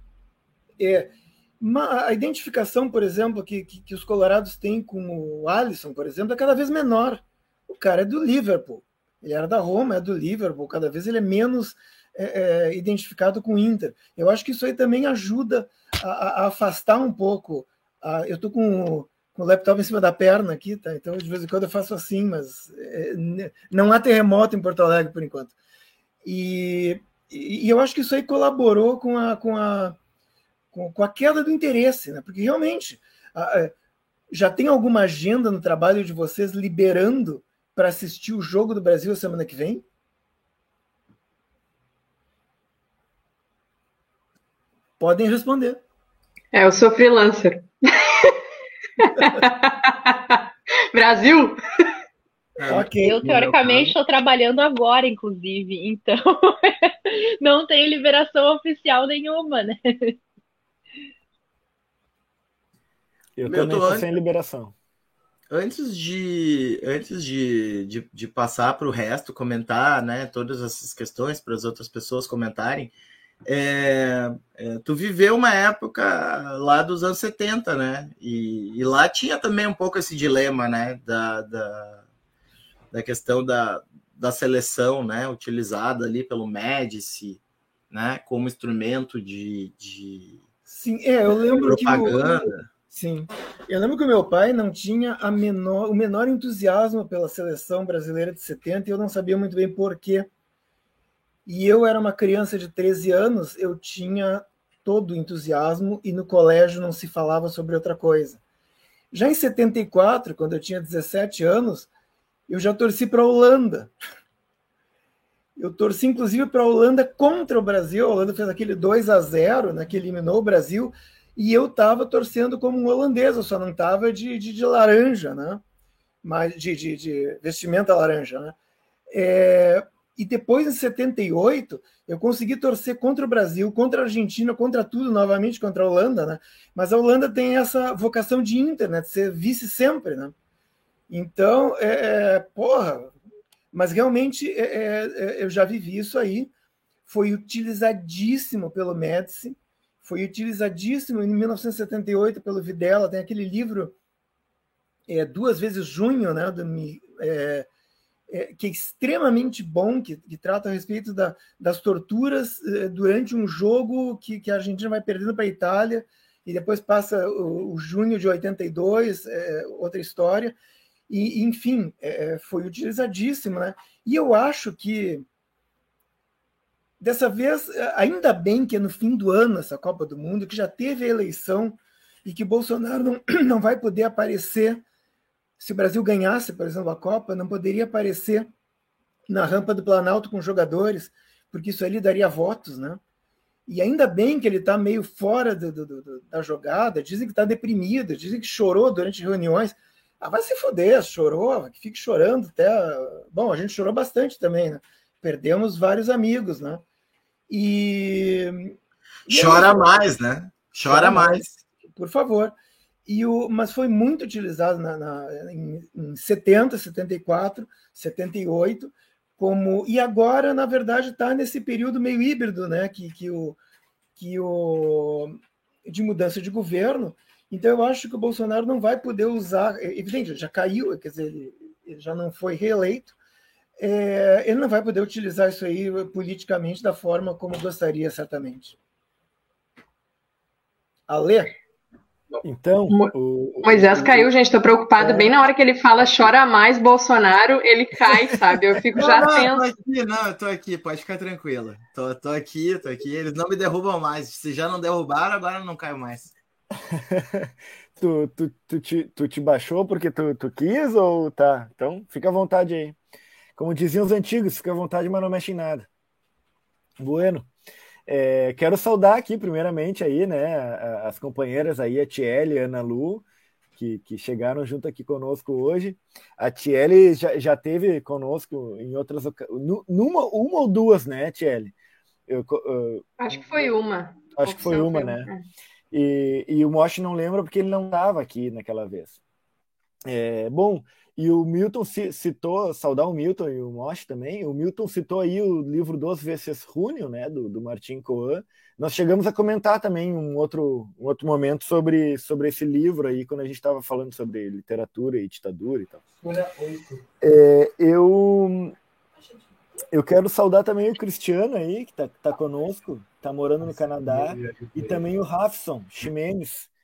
É, uma, a identificação, por exemplo, que, que, que, os colorados têm com o Alisson, por exemplo, é cada vez menor. O cara é do Liverpool. Ele era da Roma, é do Liverpool. Cada vez ele é menos é, é, identificado com o Inter. Eu acho que isso aí também ajuda a, a afastar um pouco. A, eu estou com, com, o laptop em cima da perna aqui, tá? Então, de vez em quando eu faço assim, mas é, não há terremoto em Porto Alegre por enquanto. E, e, eu acho que isso aí colaborou com a, com a com, com a queda do interesse, né? porque realmente a, já tem alguma agenda no trabalho de vocês liberando para assistir o jogo do Brasil semana que vem? Podem responder. É, eu sou freelancer. Brasil? É. Okay. Eu, teoricamente, estou trabalhando agora, inclusive, então não tem liberação oficial nenhuma, né? Eu Meu, também tô sem liberação. Antes de antes de, de, de passar para o resto, comentar né, todas essas questões para as outras pessoas comentarem, é, é, tu viveu uma época lá dos anos 70, né? E, e, lá tinha também um pouco esse dilema, né? Da, da, da questão da, da seleção, né? Utilizada ali pelo Médici, né? Como instrumento de, de Sim, é, eu lembro propaganda. que Sim. Eu lembro que o meu pai não tinha menor, o menor entusiasmo pela seleção brasileira de 70 e eu não sabia muito bem por quê. E eu era uma criança de 13 anos, eu tinha todo o entusiasmo e no colégio não se falava sobre outra coisa. Já em 74, quando eu tinha 17 anos, eu já torci para a Holanda. Eu torci inclusive para a Holanda contra o Brasil. A Holanda fez aquele 2 a 0, né, que eliminou o Brasil e eu estava torcendo como um holandês, eu só não estava de, de, de, laranja, né? Mas de, de, de vestimenta laranja, né? É, e depois, em 78, eu consegui torcer contra o Brasil, contra a Argentina, contra tudo, novamente contra a Holanda, né? Mas a Holanda tem essa vocação de Inter, né? Ser vice sempre, né? Então, é, é porra, mas realmente é, é, é eu já vivi isso aí. Foi utilizadíssimo pelo Médici foi utilizadíssimo em 1978 pelo Videla, tem aquele livro é, duas vezes junho, né, do, é, é, que é extremamente bom, que, que trata a respeito da, das torturas é, durante um jogo que, que a Argentina vai perdendo para a Itália, e depois passa o, o junho de 82, é, outra história, e enfim, é, foi utilizadíssimo, né? E eu acho que dessa vez, ainda bem que é no fim do ano essa Copa do Mundo, que já teve a eleição e que Bolsonaro não, não vai poder aparecer se o Brasil ganhasse, por exemplo, a Copa, não poderia aparecer na rampa do Planalto com jogadores, porque isso ali daria votos, né? E ainda bem que ele está meio fora do, do, do, da jogada, dizem que está deprimido, dizem que chorou durante reuniões. Ah, vai se foder, chorou, que fique chorando até. Bom, a gente chorou bastante também, né? Perdemos vários amigos, né? E. Chora mais, né? Chora, Chora mais. mais. Por favor. E o, mas foi muito utilizado na, na, em, em 70, 74, 78, como e agora na verdade está nesse período meio híbrido, né? Que, que o que o de mudança de governo. Então eu acho que o Bolsonaro não vai poder usar, é evidente, já caiu, quer dizer, ele já não foi reeleito. É, ele não vai poder utilizar isso aí politicamente da forma como gostaria, certamente. Alê? Então, o, Moisés caiu, gente. Estou preocupado. É... Bem na hora que ele fala chora mais Bolsonaro, ele cai, sabe? Eu fico não, já não, tenso. Tô aqui, não, eu tô aqui, pode ficar tranquila. Tô, tô aqui, tô aqui. Eles não me derrubam mais. Se já não derrubaram, agora não caio mais. tu, tu, tu, te, tu te baixou porque tu, tu quis ou tá? Então, fica à vontade aí. Como diziam os antigos, fica à vontade, mas não mexe em nada. Bueno. É, quero saudar aqui, primeiramente, aí, né, as companheiras aí, a Tiele e a Ana Lu, que, que chegaram junto aqui conosco hoje. A Tiele já, já teve conosco em outras numa uma ou duas, né, Tiele? Eu, eu, acho que foi uma. Acho que foi uma, né? E, e o Mosh não lembra porque ele não estava aqui naquela vez. É, bom, e o Milton citou, saudar o Milton e o Mosh também, o Milton citou aí o livro Dos vezes Runio, né, do, do Martin Coan. Nós chegamos a comentar também um outro, um outro momento sobre, sobre esse livro aí, quando a gente estava falando sobre literatura e ditadura e tal. É, eu, eu quero saudar também o Cristiano aí, que está tá conosco, está morando no Canadá, e também o Rafson Ximenes,